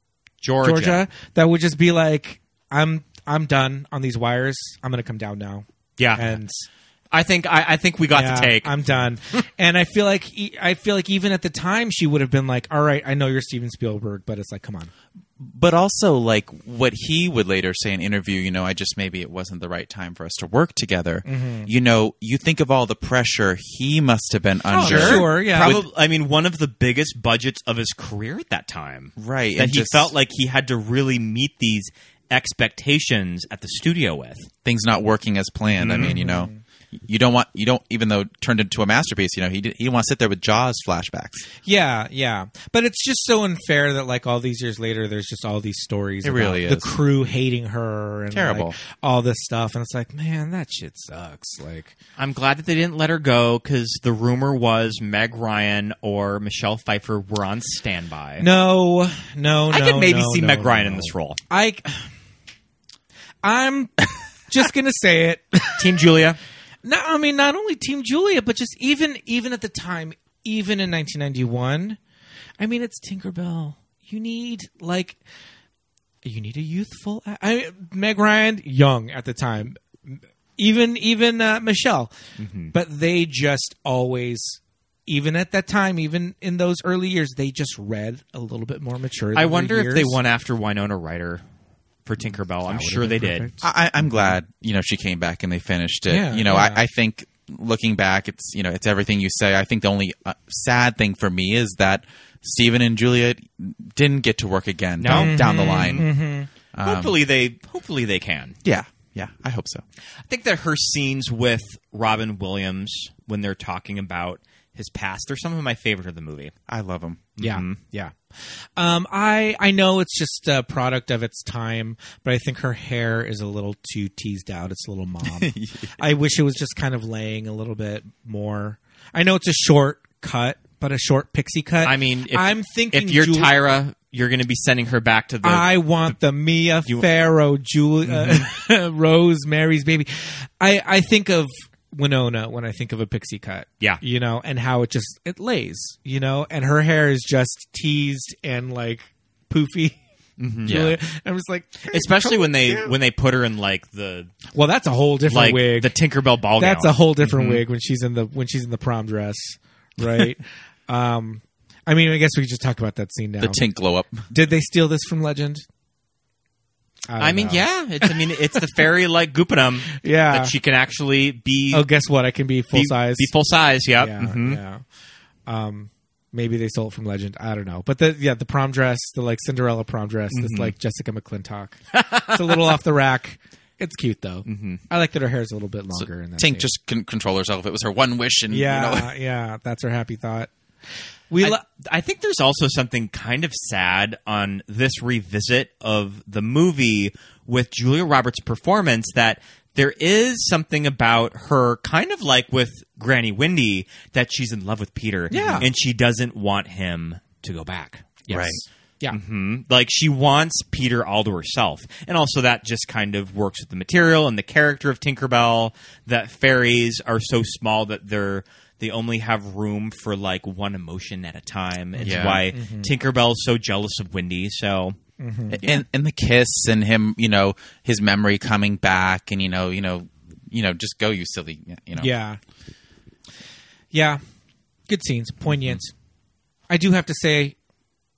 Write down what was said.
Georgia. Georgia, that would just be like, "I'm I'm done on these wires. I'm gonna come down now." Yeah. and I think I, I think we got yeah, Uh, the take. I'm done. and I feel like e- I feel like even at the time she would have been like, "All right, I know you're Steven Spielberg, but it's like, come on." but also like what he would later say in an interview you know i just maybe it wasn't the right time for us to work together Mm-hmm. you know you think of all the pressure he must have been Oh, under sure, yeah. Probably, I mean, one of the biggest budgets of his career at that time. Right, That and he just- felt like he had to really meet these expectations at the studio with. things not working as planned i mean you know Mm-hmm. you don't want you don't even though it turned into a masterpiece you know he did, he didn't want to sit there with jaws flashbacks Yeah, yeah. But it's just so unfair that like all these years later there's just all these stories It about really the is. crew hating her and Terrible. like, all this stuff and it's like, man, that shit sucks. Like I'm glad that they didn't let her go because the rumor was Meg Ryan or Michelle Pfeiffer were on standby. No, no, I no, could maybe no, see no, Meg Ryan no. in this role. I I'm just gonna say it. Team Julia. No, I mean not only Team Julia, but just even even at the time, even in 1991, I mean it's Tinkerbell. You need like you need a youthful. I Meg Ryan, young at the time, even even uh, Michelle, Mm-hmm. but they just always. Even at that time, even in those early years, they just read a little bit more mature. than I their wonder if they years. went after Winona Ryder for Tinkerbell. I'm sure they did. I, I- I'm glad you know she came back and they finished it. Yeah, you know, yeah. I, I think looking back, it's you know it's everything you say. I think the only uh, sad thing for me is that Stephen and Juliet didn't get to work again down, Mm-hmm. down the line. hopefully they hopefully they can. Yeah, yeah, I hope so. I think that her scenes with Robin Williams when they're talking about his past are some of my favorite of the movie. I love them. Yeah, Mm-hmm. yeah. Um, I I know it's just a product of its time, but I think her hair is a little too teased out. It's a little mom. I wish it was just kind of laying a little bit more. I know it's a short cut, but a short pixie cut. I mean, if, I'm thinking if you're Jul- Tyra, you're going to be sending her back to the. I want the Mia Farrow, Jul- Mm-hmm. uh, Rosemary's Baby. I I think of Winona when I think of a pixie cut. Yeah. you know, and how it just it lays, you know, and her hair is just teased and like poofy. Mm-hmm. Julia, I'm just like, especially when they when they put her in like the well, that's a whole different like wig. the Mm-hmm. Tinkerbell ball that's gown. a whole different wig when she's in the when she's in the prom dress, right? um, I mean, I guess we could just talk about that scene now. The Tink glow up. Did they steal this from Legend? don't I mean, know. yeah, it's I mean it's the fairy like Goopinum. Yeah. that she can actually be Oh, guess what? I can be full be, size. Mm-hmm. be full size. Yep. yeah, Mhm. yeah. Um, maybe they stole it from Legend. I don't know. But the yeah, the prom dress, the like Cinderella prom dress, this like Jessica McClintock. it's a little off the rack. It's cute though. I like that her hair's a little bit longer. in that Tink scene. just couldn't control herself. It was her one wish, and yeah, you know, yeah. That's her happy thought. We I, lo- I think there's also something kind of sad on this revisit of the movie with Julia Roberts' performance that there is something about her, kind of like with Granny Wendy, that she's in love with Peter. Yeah. And she doesn't want him to go back. yes. Right. Yeah. Mhm. Like she wants Peter all to herself. And also that just kind of works with the material and the character of Tinkerbell that fairies are so small that they're they only have room for like one emotion at a time. It's Yeah. why Mm-hmm. Tinkerbell's so jealous of Wendy. So and and the kiss and him, you know, his memory coming back, and you know, you know, you know, just go, you silly, you know. Yeah. Yeah. Good scenes, poignant. I do have to say